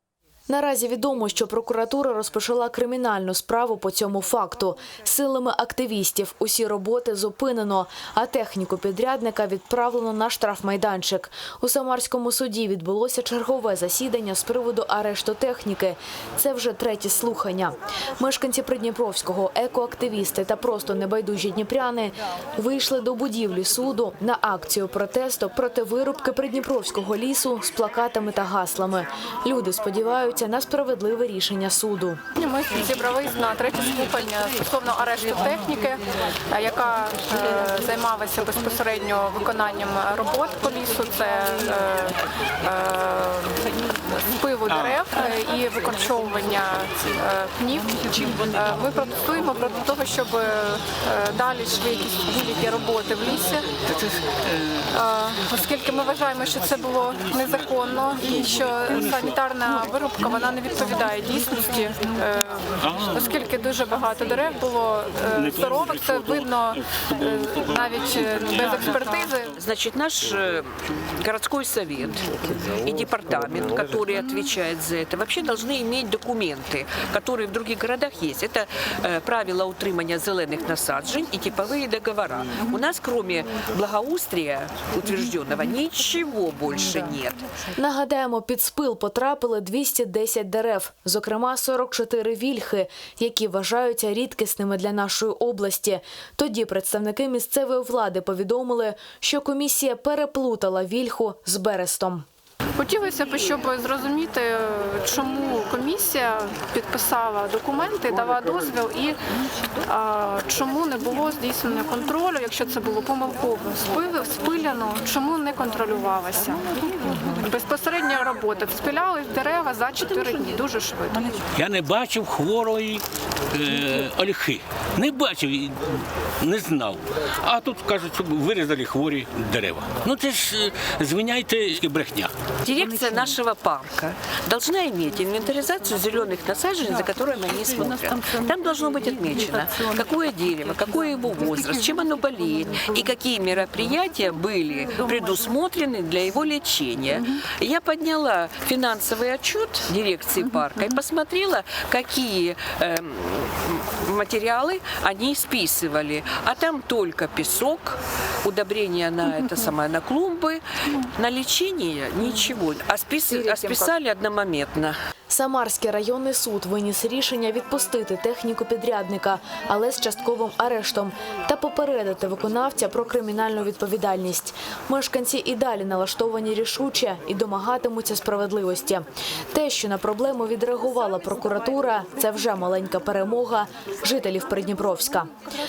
Наразі відомо, що прокуратура розпочала кримінальну справу по цьому факту. Силами активістів усі роботи зупинено, а техніку підрядника відправлено на штрафмайданчик. У Самарському суді відбулося чергове засідання з приводу арешту техніки. Це вже треті слухання. Мешканці Придніпровського, екоактивісти та просто небайдужі дніпряни вийшли до будівлі суду на акцію протесту проти вирубки Придніпровського лісу з плакатами та гаслами. Люди сподіваються на справедливе рішення суду. Ми зібрались на третє слухання стосовно арешту техніки, яка е, займалася безпосередньо виконанням робот по лісу. Це е, е, дерев е, і викорчовування пнів. Ми протестуємо проти того, щоб далі йшли якісь будь-які роботи в лісі, оскільки ми вважаємо, що це було незаконно і що санітарна вирубка обробка вона не відповідає дійсності, е, оскільки дуже багато дерев було е, здорових, це видно е, навіть ну, без експертизи. Значить, наш городський совет і департамент, який отвечает за это, взагалі должны иметь документи, которые в других городах є. Це э, правила утримання зелених насаджень і типовые договора. У нас, кроме благоустрія, утвержденного, нічого більше нет. Нагадаємо, під спил потрапили 200 210 дерев, зокрема 44 вільхи, які вважаються рідкісними для нашої області. Тоді представники місцевої влади повідомили, що комісія переплутала вільху з берестом. Хотілося б, щоб зрозуміти, чому комісія підписала документи, дала дозвіл і а, чому не було здійснення контролю, якщо це було помилково спиляно, чому не контролювалося. Безпосередня робота. Спиляли дерева за 4 дні, дуже швидко. Я не бачив хворої е, ольхи. Не бачив, не знав. А тут кажуть, що вирізали хворі дерева. Ну це ж е, звиняйте брехня. Дирекция нашего парка должна иметь инвентаризацию зеленых насаждений, за которыми они смотрят. Там должно быть отмечено, какое дерево, какой его возраст, чем оно болеет и какие мероприятия были предусмотрены для его лечения. Я подняла финансовый отчет дирекции парка и посмотрела, какие эм, материалы они списывали. А там только песок, удобрения на это самое, на клумбы, на лечение ничего. А, спис- а списали одномоментно. Самарський районний суд виніс рішення відпустити техніку підрядника, але з частковим арештом, та попередити виконавця про кримінальну відповідальність. Мешканці і далі налаштовані рішуче і домагатимуться справедливості. Те, що на проблему відреагувала прокуратура, це вже маленька перемога жителів Придніпровська.